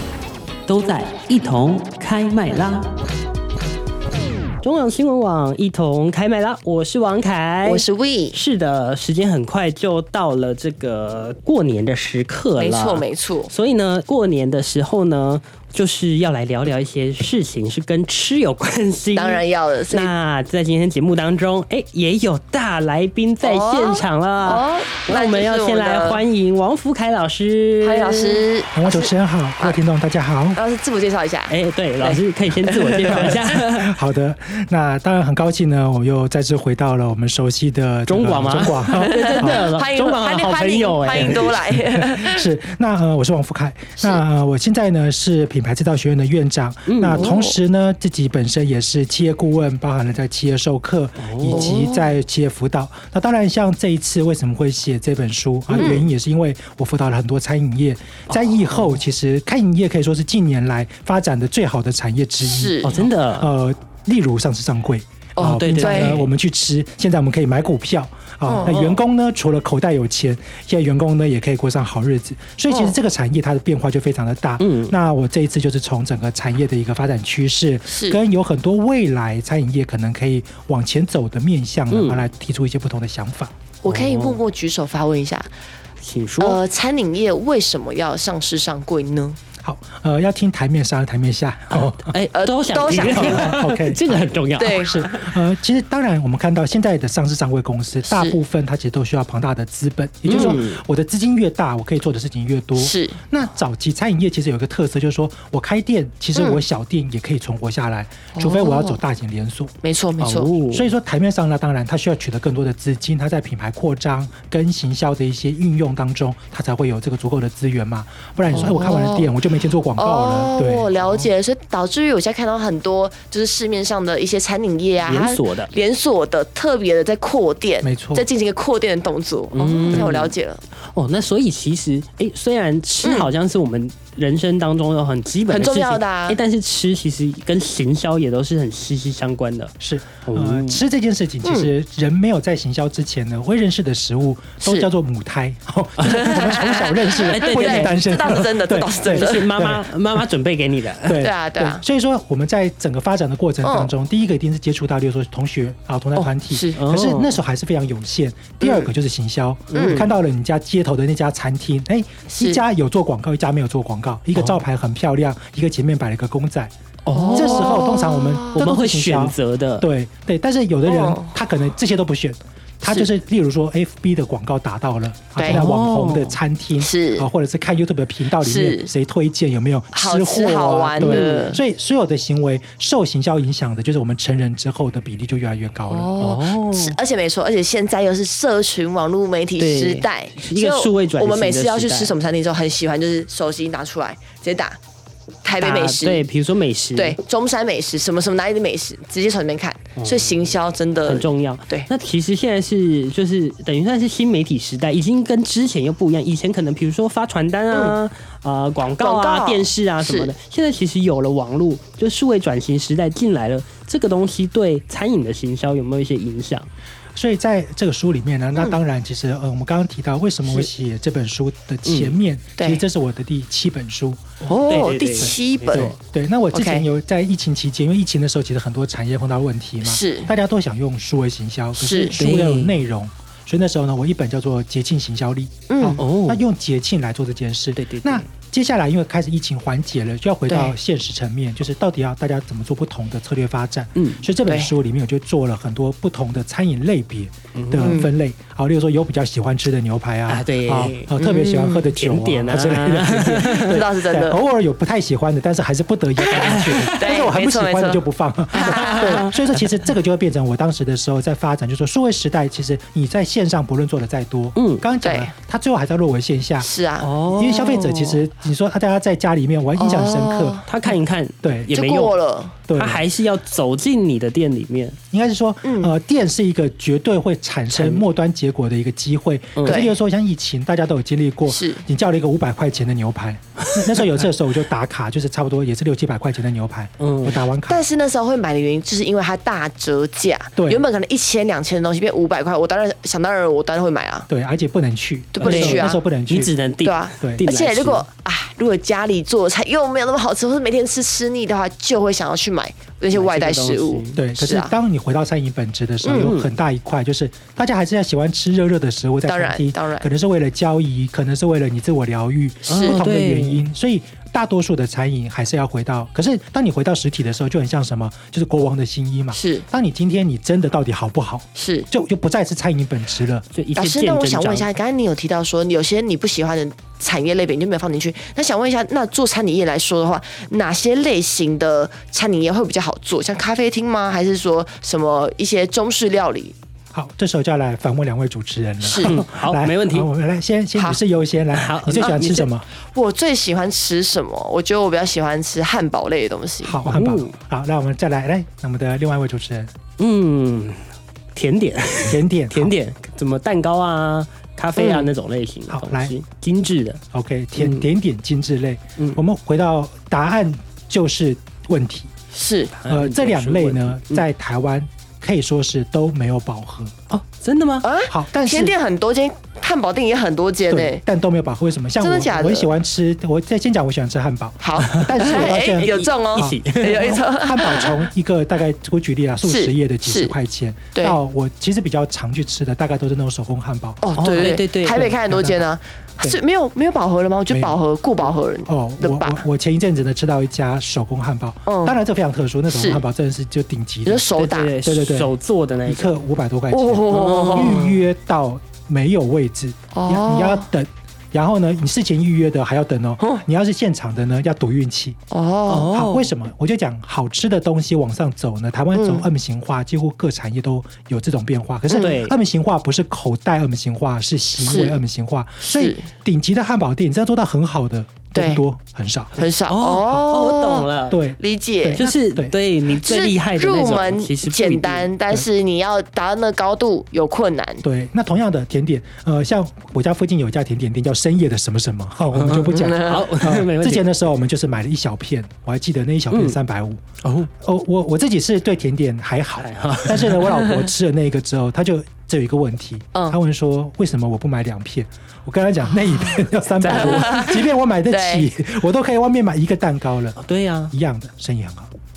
都在一同开麦啦！中广新闻网一同开麦啦！我是王凯，我是 We。是的，时间很快就到了这个过年的时刻了，没错，没错。所以呢，过年的时候呢，就是要来聊聊一些事情是跟吃有关系，当然要了。所以那在今天节目当中，哎、也有大来宾在现场了。哦，那我们要先来迎欢迎王福凯老师。潘老。师，两位主持人好，各位听众大家好。老师自我介绍一下。哎、对，老师可以先自我介绍一下。好的，那当然很高兴呢，我们又再次回到了我们熟悉的这个中广吗中广 真的， 欢迎中广欢的迎好欢朋迎友哎、欢迎都来。 是。那呃，我是王福凯，那、呃、我现在呢是品牌制造学院的院长，那同时呢自己本身也是企业顾问，包含了在企业授课、以及在企业辅导。那当然，像这一次为什么会写这本书啊？原因也是因为我辅导了很多餐饮业，在疫后其实餐饮业可以说是近年来发展的最好的产业之一。是哦，，真的，呃，例如上市上柜。哦啊对平常对呢，我们去吃，现在我们可以买股票啊哦。那员工呢，除了口袋有钱，现在员工呢也可以过上好日子。所以其哦实这个产业它的变化就非常的大。嗯那我这一次就是从整个产业的一个发展趋势，是跟有很多未来餐饮业可能可以往前走的面向呢，嗯而来提出一些不同的想法。我可以默默举手发问一下，请说。呃，餐饮业为什么要上市上柜呢？好，呃，要听台面上还是台面下？哦，哎、呃都想都想听 OK 这个很重要。 对，是，呃，其实当然，我们看到现在的上市上柜公司，是大部分它其实都需要庞大的资本，也就是说嗯，我的资金越大，我可以做的事情越多。。是那早期餐饮业其实有一个特色，就是说我开店，其实嗯哦我小店也可以存活下来，除非我要走大型连锁。没错，没错。哦，所以说，台面上呢，当然它需要取得更多的资金，它在品牌扩张跟行销的一些运用当中，它才会有这个足够的资源嘛。不然你说，哎，我开完了店，我就没钱做广告了。对，我哦了解，哦所以导致于我现在看到很多就是市面上的一些餐饮业啊，连它锁的连锁的特别的在扩店，没错在进行一个扩店的动作。嗯，现在我了解了，哦，那所以其实，哎、虽然吃嗯好像是我们人生当中有很基本的很重事情要的啊哎、但是吃其实跟行销也都是很息息相关的。是，哦呃，吃这件事情，其嗯实人没有在行销之前呢，会认识的食物都是叫做母胎， 哦就是我 们从小认识哎对对的，或者对是单这身的，倒是真的，这对倒是真就的。是妈妈妈妈准备给你的。对对啊对啊嗯所以说我们在整个发展的过程当中，第一个一定是接触到，例如说同学啊，同在团体，哦是可是那时候还是非常有限。第二个就是行销，嗯看到了你家街头的那家餐厅，哎，是一家有做广告，一家没有做广告，一个招牌很漂亮，一个前面摆了一个公仔，哦这时候通常我们我这们都会是行销选择的。对对，但是有的人、哦他可能这些都不选，他就是例如说 FB 的广告打到了，啊，对哦现在网红的餐厅是啊，或者是看 YouTube 的频道里是面谁推荐有没有好吃货吃啊，好玩的对，所以所有的行为受行销影响的，就是我们成人之后的比例就越来越高了。哦，嗯是，而且没错，而且现在又是社群网络媒体对时代，一个所以数位转我们型的每次要去时代吃什么餐厅的时候，很喜欢就是手机拿出来直接打台北打美食，对，比如说美食，对，中山美食，什么什么哪里的美食，直接从里面看，所以行销真的哦很重要。对那其实现在是就是等于算是新媒体时代，已经跟之前又不一样。以前可能比如说发传单啊、啊广告嗯广告啊、电视啊什么的，现在其实有了网络，就数位转型时代进来了，这个东西对餐饮的行销有没有一些影响？所以在这个书里面呢，嗯那当然，其实呃，我们刚刚提到为什么我写这本书的前面，嗯对其实这是我的第七本书。对哦对，第对七本对对，那我之 OK 前有在疫情期间，因为疫情的时候，其实很多产业碰到问题嘛，是大家都想用数位行销，可是是食物要有对内容。所以那时候呢，我一本叫做《节庆行销力》，嗯啊哦那用节庆来做这件事，对对对那接下来因为开始疫情缓解了，就要回到对现实层面，就是到底要大家怎么做不同的策略发展。嗯所以这本对书里面我就做了很多不同的餐饮类别的分类，好，例如说有比较喜欢吃的牛排啊，嗯啊对啊，呃特别喜欢喝的酒甜点啊之类的甜点， 这倒是真对，的，。偶尔有不太喜欢的，但是还是不得已要放进去的 但是我还不喜没欢错没的错就 不放。对，所以说其实这个就会变成我当时的时候在发展，就是说数位时代，其实你在线上不论做的再多，嗯刚刚讲对了，它最后还是要落回线下。是啊，哦因为消费者其实你说啊大家在家里面，我还印象深刻哦，他看一看，对也就没用。过了，对他还是要走进你的店里面。应该是说，嗯呃，店是一个绝对会产生末端结果的一个机会。嗯可是，对比如说像疫情，大家都有经历过，是你叫了一个五百块钱的 牛排，那时候有这个时候我就打卡，就是差不多也是六七百块钱的牛排，嗯我打完卡但，是那时候会买的原因，就是因为它大折价。对原本可能一千两千的东西变五百块，我当然想当然，我当然会买啊。对，而且不能去，对不能那时候去啊那时候不能去，你只能订，对啊对订而来吃且如果啊，如果家里做的菜又没有那么好吃，或是每天吃吃腻的话，就会想要去买那些外带食买这个物东西。对，可是是啊嗯当你回到餐饮本质的时候，有很大一块就是大家还是在喜欢吃热热的食物，在当然餐厅，当然可能是为了交易，可能是为了你自我疗愈，是不同的对原因，所以。大多数的餐饮还是要回到，可是当你回到实体的时候，就很像什么，就是国王的新衣嘛。是当你今天你真的到底好不好，是。就就不再是餐饮本质了。就一老切师，见那我真想问一章下，刚才你有提到说有些你不喜欢的产业类别你就没有放进去，那想问一下，那做餐饮业来说的话，哪些类型的餐饮业会比较好做？像咖啡厅吗？还是说什么一些中式料理？好，这时候就要来反问两位主持人了。是好来，没问题好我们来先先好女士优先来。好你最那喜欢你吃先什么？我最喜欢吃什么？我觉得我比较喜欢吃汉堡类的东西。好，汉堡哦。好，那我们再来来我们的另外一位主持人，嗯，甜点，甜点，甜点，怎么蛋糕啊、咖啡嗯啊、那种类型的好东西，精致的， OK，甜嗯点点精致类。嗯我们回到答案就是问题。是呃，这两类呢，嗯在台湾可以说是都没有饱和。哦，真的吗？啊，好，但是甜点很多间，汉堡店也很多间对呢。，但都没有饱和。为什么？像我，真的假的哦我很喜欢吃。我再先讲，我喜欢吃汉堡。好，但是哎我到现在有中哦一起，有一哦种汉堡从一个大概我举例 啊，素食业的几是十块钱，对到我其实比较常去吃的，大概都是那种手工汉堡。哦哦，对对对对台北开很多间啊，对是没有没有饱和了吗？我觉没得有饱和顾饱和人哦，的我我吧。我前一阵子呢吃到一家手工汉堡，嗯当然这非常特殊，那手是工汉堡真的是就顶级你的说，手打，对嗯对对对手做的那一一克五百多块钱。哦，预约到没有位置，你要你要等。然后呢，你事前预约的还要等哦。哦你要是现场的呢，要赌运气。哦，哦好，为什么？我就讲好吃的东西往上走呢，台湾走嗯 M 型化，几乎各产业都有这种变化。可是对 M 型化不是口袋 M 型化，是行为是 M 型化。所以是顶级的汉堡店，你真的做到很好的，对人多很少。很哦少哦，我懂，了，，对，理解。就是对对你最厉害的那入种，门其实不一定简单，但是你要达到那个高度有困难。对，那同样的甜点，呃，像我家附近有一家甜点店叫深夜的什么什么，好，我们就不嗯讲。 好， 哦没问之前题。的时候，我们就是买了一小片，我还记得那一小片嗯三百五。哦，哦，我我自己是对甜点还好，但是呢，我老婆吃了那个之后，她就这有一个问题，嗯她问说为什么我不买两片？我跟她讲那一片要三百多， 即便我买得起，我都可以外面买一个蛋糕了，对呀，一样的生意很好。